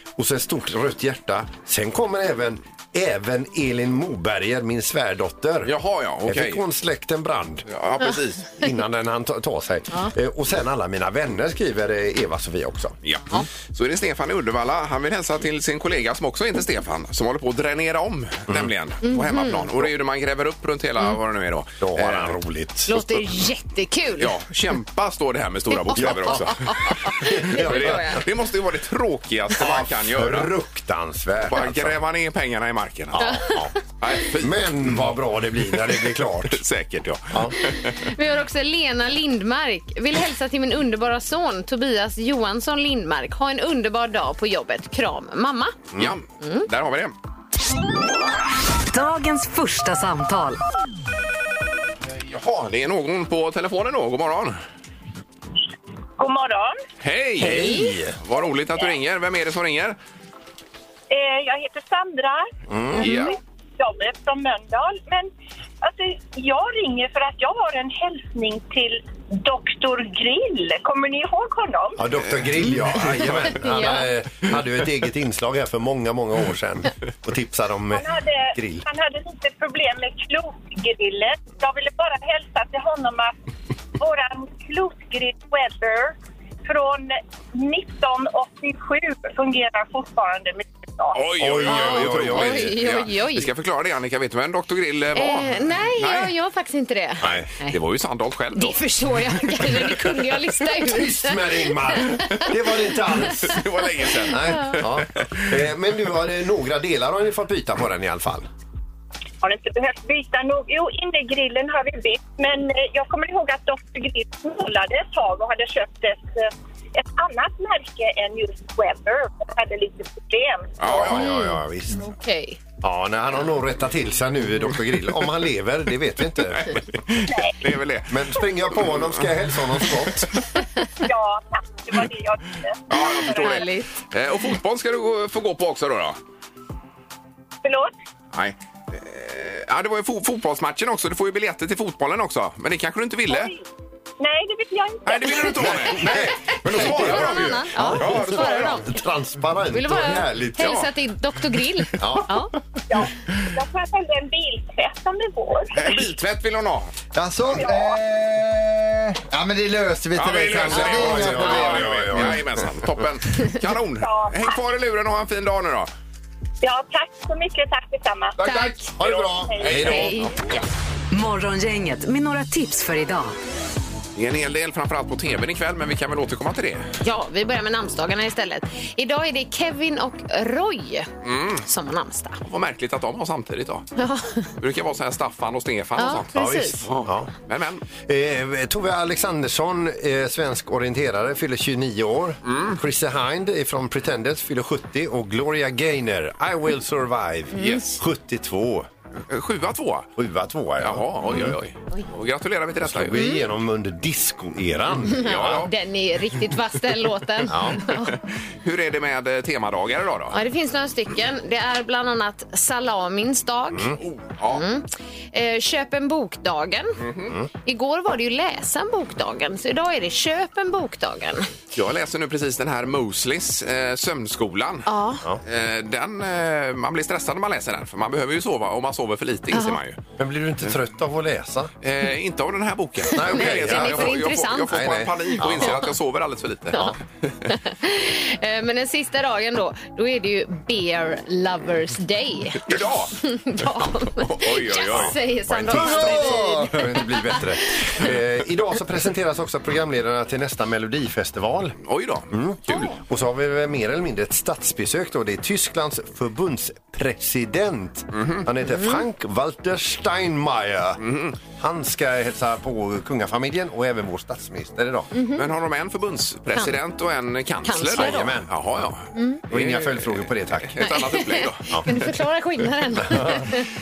Och så ett stort rött hjärta. Sen kommer även Även Elin Moberger, min svärdotter. Jaha, ja, Där okej. fick hon släckt en brand Ja, precis. innan den hann ta, ta sig. Eh, Och sen alla mina vänner skriver eh, Eva-Sofia också. Ja. Så är det Stefan i Uddevalla. Han vill hälsa till sin kollega som också heter Stefan som håller på att dränera om Mm. nämligen på hemmaplan. Och det är ju det man gräver upp runt hela vad det nu är då. Då har han Eh, roligt. Låter jättekul. Ja, kämpa står det här med stora bokstäver också. Ja, För det gör det, jag. det måste ju vara det tråkigaste man kan göra. Fruktansvärt. Bara alltså. gräva ner pengarna i marken. Ja. Nej, fy. Men vad bra det blir när det blir klart. Säkert ja. Vi har också Lena Lindmark. Vill hälsa till min underbara son Tobias Johansson Lindmark. Ha en underbar dag på jobbet. Kram mamma. ja. Mm. Där har vi det. Dagens första samtal. Jaha, det är någon på telefonen då. God morgon. God morgon. Hej! Hej! Vad roligt att du ringer. Vem är det som ringer? Eh, jag heter Sandra. Mm, Ja. Jag är från Mölndal. Men alltså, jag ringer för att jag har en hälsning till Dr. Grill. Kommer ni ihåg honom? Ja, Dr Grill Eh, ja. Jajamän. Han Ja. eh, hade ju ett eget inslag här för många, många år sedan och tipsade om eh, Han hade, grill. han hade lite problem med klotgrillen. Jag ville bara hälsa till honom att våran klotgrill Weather från 1987 fungerar fortfarande mycket bra. Oj, oj, oj, oj, Oj, oj, oj. Vi ska förklara det, Annika. Vet du vem Dr. Grill eh, var? Eh, nej, Jag, Nej. jag har faktiskt inte det. Nej, det var ju Sandholt själv då. Det förstår jag. Det kunde jag lista ut. Tyst med dig, Ingmar! Det var det inte alls. Det var länge sedan. Nej, ja. Eh, Men nu har det några delar har ni fått byta på den i alla fall. Har inte behövt byta nog. Jo, innegrillen har vi bytt. Men eh, jag kommer ihåg att Dr. Grill målade ett tag och hade köpt ett, eh, ett annat märke än just Weber. Jag hade lite problem. Ja, ja, Ja, ja, ja visst. Okej. Mm. Ja, nej, han har nog rättat till sig nu, Dr Grill. Om han lever, det vet vi inte. ja. Det är väl det. Men springer jag på honom ska jag hälsa honom gott. Ja, tack. Det var det jag ville. Ja, jag förstår Härligt. det. Eh, Och fotboll ska du gå- få gå på också då. då. Förlåt? Nej. Eh, Ja, det var ju fo fotbollsmatchen också. Du får ju biljetter till fotbollen också. Men det kanske du inte ville? Oj. Nej, det vet jag inte. Eh? Nej, det ville du inte vara med. Nej, men då Det svarar var de ju. någon annan. Ja, då svarar de. Transparent Vill du och bara härligt. hälsa till Dr Grill? Ja. Ja. Jag får sälja en biltvätt om det går. En biltvätt vill hon ha. Alltså, eh, ja men det löser vi till dig Sandra. Det är inga problem. Jajamensan, toppen. Kanon. Ja. Häng kvar i luren och ha en fin dag nu då. Ja, tack så mycket. Tack detsamma. Tack, Tack. Ha det bra. Hej då. Hej. Ja. Morgongänget med några tips för idag. Det är en hel del, framförallt på tvn ikväll, men vi kan väl återkomma till det. ja, vi börjar med namnsdagarna istället. Idag är det Kevin och Roy som har namnsdag. Vad märkligt att de har samtidigt då. Mm. Ja, Det brukar vara så här Staffan och Stefan och ja sånt. precis. Ja. Men, men. Eh, Tove Alexandersson, eh, svensk orienterare, fyller 29 år. Mm. Chrissie Hind från Pretenders fyller 70 och Gloria Gaynor, I will survive, Yes. 72. eh, Sjua, tvåa. Sjua, tvåa, ja. Jaha, oj, oj, Mm. oj. Och gratulerar vi till detta. Slog ju. vi igenom under disco-eran. Ja, ja. Den är riktigt vass den låten. Ja. Hur är det med eh, temadagar idag då? det finns några stycken. Det är bland annat salamins dag. Oh, ja. Eh, köp en bokdagen. Mm-hmm. Igår var det ju läsa en bokdagen, så idag är det köp en bokdagen. Jag läser nu precis den här Mosleys, eh, Sömnskolan. Ja. Eh, den, eh, man blir stressad när man läser den, för man behöver ju sova och man sover för lite inser man ju. Men blir du inte trött av att läsa? Eh, inte av den här boken. Nej, okej. Jag läser Den är jag för får- jag får- intressant. Jag får, Nej, nej. bara panik och inser att jag sover alldeles för lite. Eh, Men den sista dagen då, då är det ju Bear Lovers Day. Idag! ja. oj, oj. Yes, säger Sandra Poäng. Åström. Bra! Det blir bättre. Eh, idag så presenteras också programledarna till nästa Melodifestival. Oj då. Mm. Kul. Och så har vi väl mer eller mindre ett statsbesök då. Det är Tysklands förbundspresident. Mhm. Han heter Frank-Walter Steinmeier. Han ska hälsa på kungafamiljen och även vår statsminister idag. Men har de en förbundspresident och en kansler? Kansler då. Jajamän. Jaha, ja. Och inga följdfrågor på det tack. Ett annat upplägg då. Kan du förklara skillnaden?